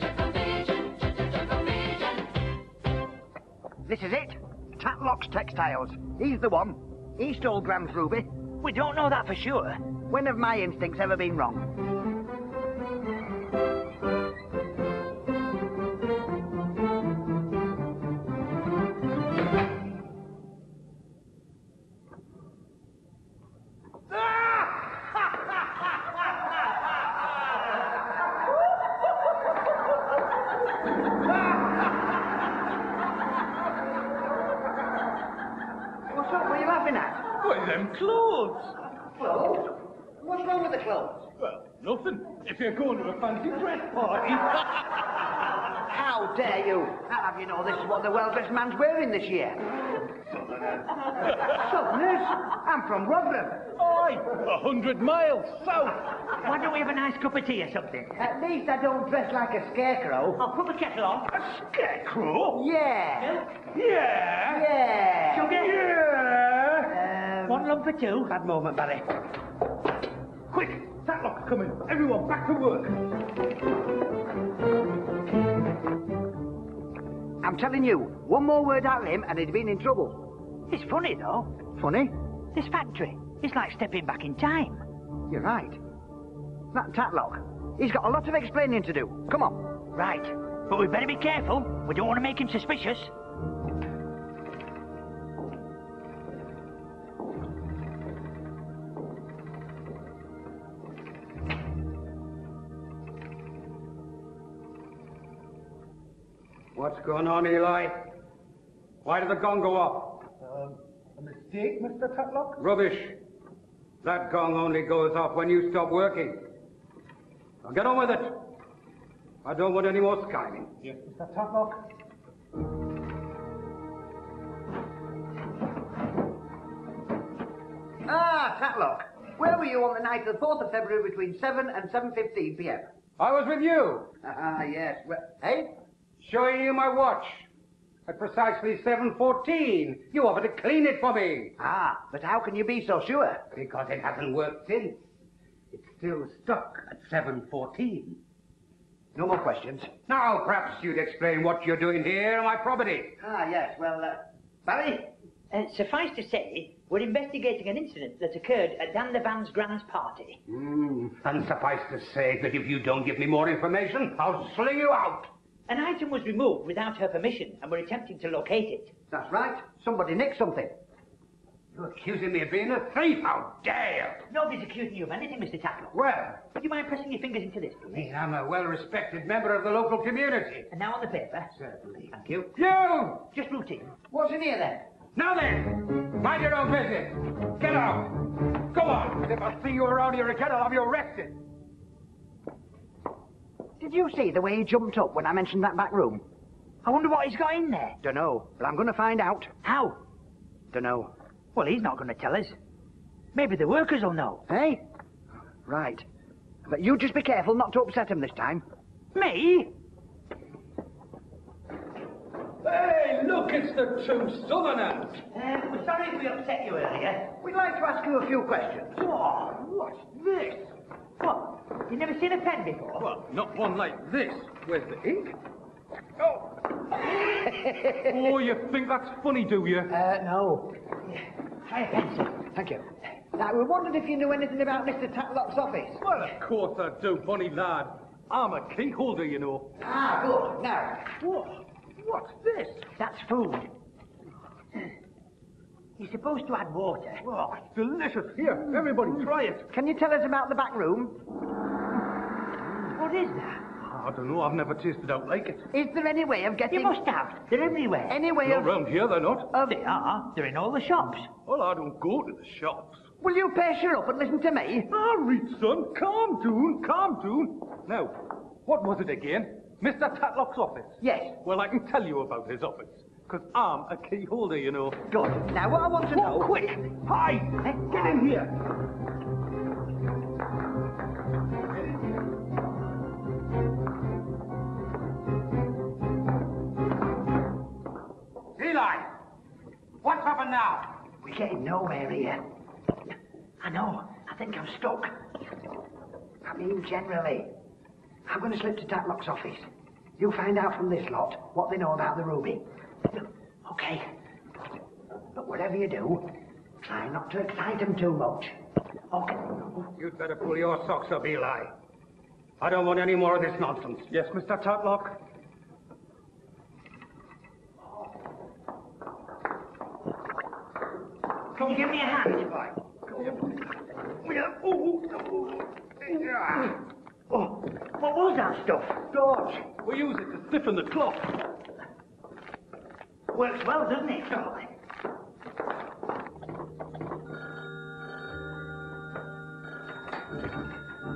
This is it. Tatlock's Textiles. He's the one. He stole Graham's ruby. We don't know that for sure. When have my instincts ever been wrong? What are you laughing at? Well, them clothes. Clothes? What's wrong with the clothes? Well, nothing. If you're going to a fancy dress party. How dare you? I'll have you know this is what the well-dressed man's wearing this year. Southerners? I'm from Rotherham. Aye, a hundred miles south. Why don't we have a nice cup of tea or something? At least I don't dress like a scarecrow. I'll put the kettle on. A scarecrow? Yeah. Yeah. Yeah. Sugar? Yeah. Lump for two. Bad moment, Barry. Quick, Tatlock's coming. Everyone back to work. I'm telling you, one more word out of him and he'd been in trouble. It's funny, though. Funny? This factory, it's like stepping back in time. You're right. That Tatlock, he's got a lot of explaining to do. Come on. Right. But we'd better be careful. We don't want to make him suspicious. What's going on, Eli? Why did the gong go off? Um, a mistake, Mr. Tatlock? Rubbish. That gong only goes off when you stop working. Now get on with it. I don't want any more skiving. Yes, Mr. Tatlock. Ah, Tatlock. Where were you on the night of the 4th of February between 7 and 7.15 p.m.? I was with you, Ah, yes. Well, hey? Showing you my watch. At precisely 7.14. You offered to clean it for me. Ah, but how can you be so sure? Because it hasn't worked since. It's still stuck at 7.14. No more questions. Now, perhaps you'd explain what you're doing here on my property. Ah, yes. Well, uh, Barry? Uh, suffice to say, we're investigating an incident that occurred at Dan Levan's Grand's party. Mm, and suffice to say that if you don't give me more information, I'll sling you out. An item was removed without her permission, and we're attempting to locate it. That's right. Somebody nicked something. You're accusing me of being a thief. How dare Nobody's accusing you of anything, Mr. You? Well, Would you mind pressing your fingers into this, please? I'm a well-respected member of the local community. And now on the paper. Certainly. Thank you. You! Just routine. What's in here, then? Now then, mind your own business. Get out. Go on. If I see you around here again, I'll have you arrested. Did you see the way he jumped up when I mentioned that back room? I wonder what he's got in there. Dunno, but I'm going to find out. How? Dunno. Well, he's not going to tell us. Maybe the workers will know. Hey? Right. But you just be careful not to upset him this time. Me? Hey, look, it's the true southerner. Uh, we're sorry if we upset you earlier. We'd like to ask you a few questions. Oh, what's this? What? You never seen a pen before? Well, not one like this. Where's the ink? Oh. oh, you think that's funny, do you? Uh, no. Try a pencil. Thank you. Now, we wondered if you knew anything about Mr. Tatlock's office. Well, of course I do, Bonnie lad. I'm a key holder, you know. Ah, good. Now, What? What's this? That's food. You're supposed to add water. Oh, it's delicious. Here, mm. everybody try it. can you tell us about the back room? What is that? I don't know, I've never tasted out like it. Is there any way of getting... You must have. They're everywhere. Any way Not of... around here, they're not. Oh, they are. They're in all the shops. Well, I don't go to the shops. Will you pace her up and listen to me? All right, son. Calm down, calm down. Now, what was it again? Mr. Tatlock's office? Yes. Well, I can tell you about his office. Because I'm a key holder, you know. Good. Now, what I want to know... Quick! Hi! Get in here! Eli! What's happened now? We're getting nowhere here. I know. I think I'm stuck. I mean, generally. I'm going to slip to Tatlock's office. You find out from this lot what they know about the ruby. Okay. But whatever you do, try not to excite him too much. Okay. You'd better pull your socks up, Eli. I don't want any more of this nonsense. Yes, Mr. Tatlock? Can you give me a hand? If I. Oh, what was that stuff? George, we use it to stiffen the cloth. Works well, doesn't it?